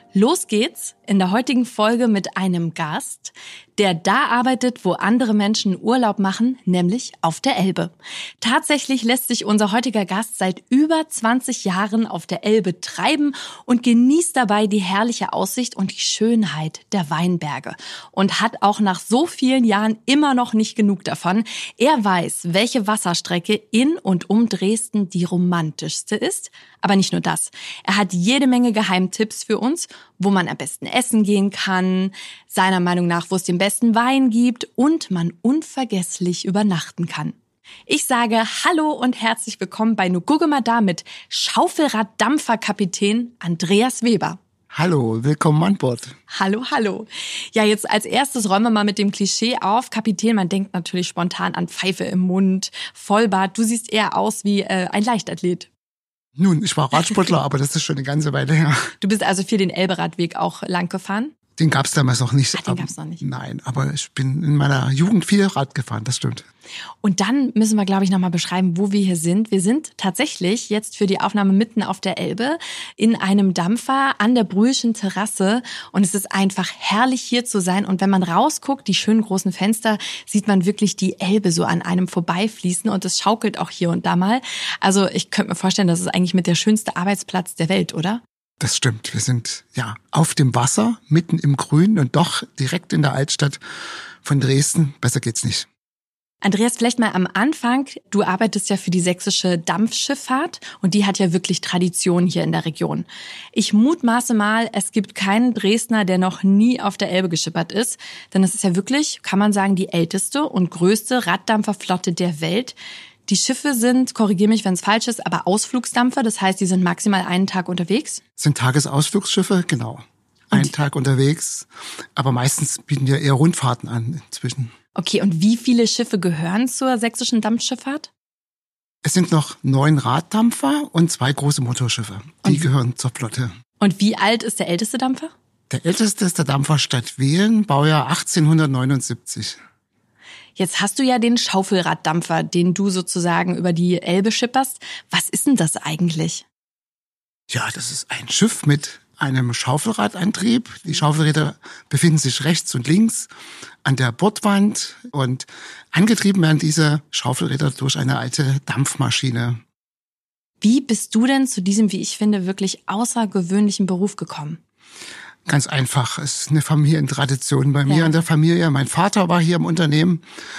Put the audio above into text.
Los geht's in der heutigen Folge mit einem Gast, der da arbeitet, wo andere Menschen Urlaub machen, nämlich auf der Elbe. Tatsächlich lässt sich unser heutiger Gast seit über 20 Jahren auf der Elbe treiben und genießt dabei die herrliche Aussicht und die Schönheit der Weinberge und hat auch nach so vielen Jahren immer noch nicht genug davon. Er weiß, welche Wasserstrecke in und um Dresden die romantischste ist, aber nicht nur das. Er hat jede Menge Geheimtipps für uns, wo man am besten essen gehen kann, seiner Meinung nach, wo es den besten Wein gibt und man unvergesslich übernachten kann. Ich sage Hallo und herzlich willkommen bei Nugugumada mit Schaufelraddampferkapitän Andreas Weber. Hallo, willkommen an Bord. Hallo, hallo. Ja, jetzt als erstes räumen wir mal mit dem Klischee auf. Kapitän, man denkt natürlich spontan an Pfeife im Mund, Vollbart. Du siehst eher aus wie äh, ein Leichtathlet. Nun, ich war Radsportler, aber das ist schon eine ganze Weile her. Du bist also für den Elberadweg auch lang gefahren? Den gab's damals noch nicht. Ach, den gab's noch nicht. Nein, aber ich bin in meiner Jugend viel Rad gefahren, das stimmt. Und dann müssen wir, glaube ich, nochmal beschreiben, wo wir hier sind. Wir sind tatsächlich jetzt für die Aufnahme mitten auf der Elbe in einem Dampfer an der Brühlschen Terrasse. Und es ist einfach herrlich hier zu sein. Und wenn man rausguckt, die schönen großen Fenster, sieht man wirklich die Elbe so an einem vorbeifließen. Und es schaukelt auch hier und da mal. Also ich könnte mir vorstellen, das ist eigentlich mit der schönste Arbeitsplatz der Welt, oder? Das stimmt. Wir sind ja auf dem Wasser, mitten im Grün und doch direkt in der Altstadt von Dresden. Besser geht's nicht. Andreas, vielleicht mal am Anfang. Du arbeitest ja für die sächsische Dampfschifffahrt und die hat ja wirklich Tradition hier in der Region. Ich mutmaße mal, es gibt keinen Dresdner, der noch nie auf der Elbe geschippert ist, denn es ist ja wirklich, kann man sagen, die älteste und größte Raddampferflotte der Welt. Die Schiffe sind, korrigiere mich, wenn es falsch ist, aber Ausflugsdampfer, das heißt, die sind maximal einen Tag unterwegs? Sind Tagesausflugsschiffe, genau. Einen Tag unterwegs, aber meistens bieten wir eher Rundfahrten an inzwischen. Okay, und wie viele Schiffe gehören zur sächsischen Dampfschifffahrt? Es sind noch neun Raddampfer und zwei große Motorschiffe. Die und, gehören zur Flotte. Und wie alt ist der älteste Dampfer? Der älteste ist der Dampfer Stadt Wehlen, Baujahr 1879. Jetzt hast du ja den Schaufelraddampfer, den du sozusagen über die Elbe schipperst. Was ist denn das eigentlich? Ja, das ist ein Schiff mit einem Schaufelradantrieb. Die Schaufelräder befinden sich rechts und links an der Bordwand und angetrieben werden diese Schaufelräder durch eine alte Dampfmaschine. Wie bist du denn zu diesem, wie ich finde, wirklich außergewöhnlichen Beruf gekommen? Ganz einfach. Es ist eine Familientradition bei mir ja. in der Familie. Mein Vater war hier im Unternehmen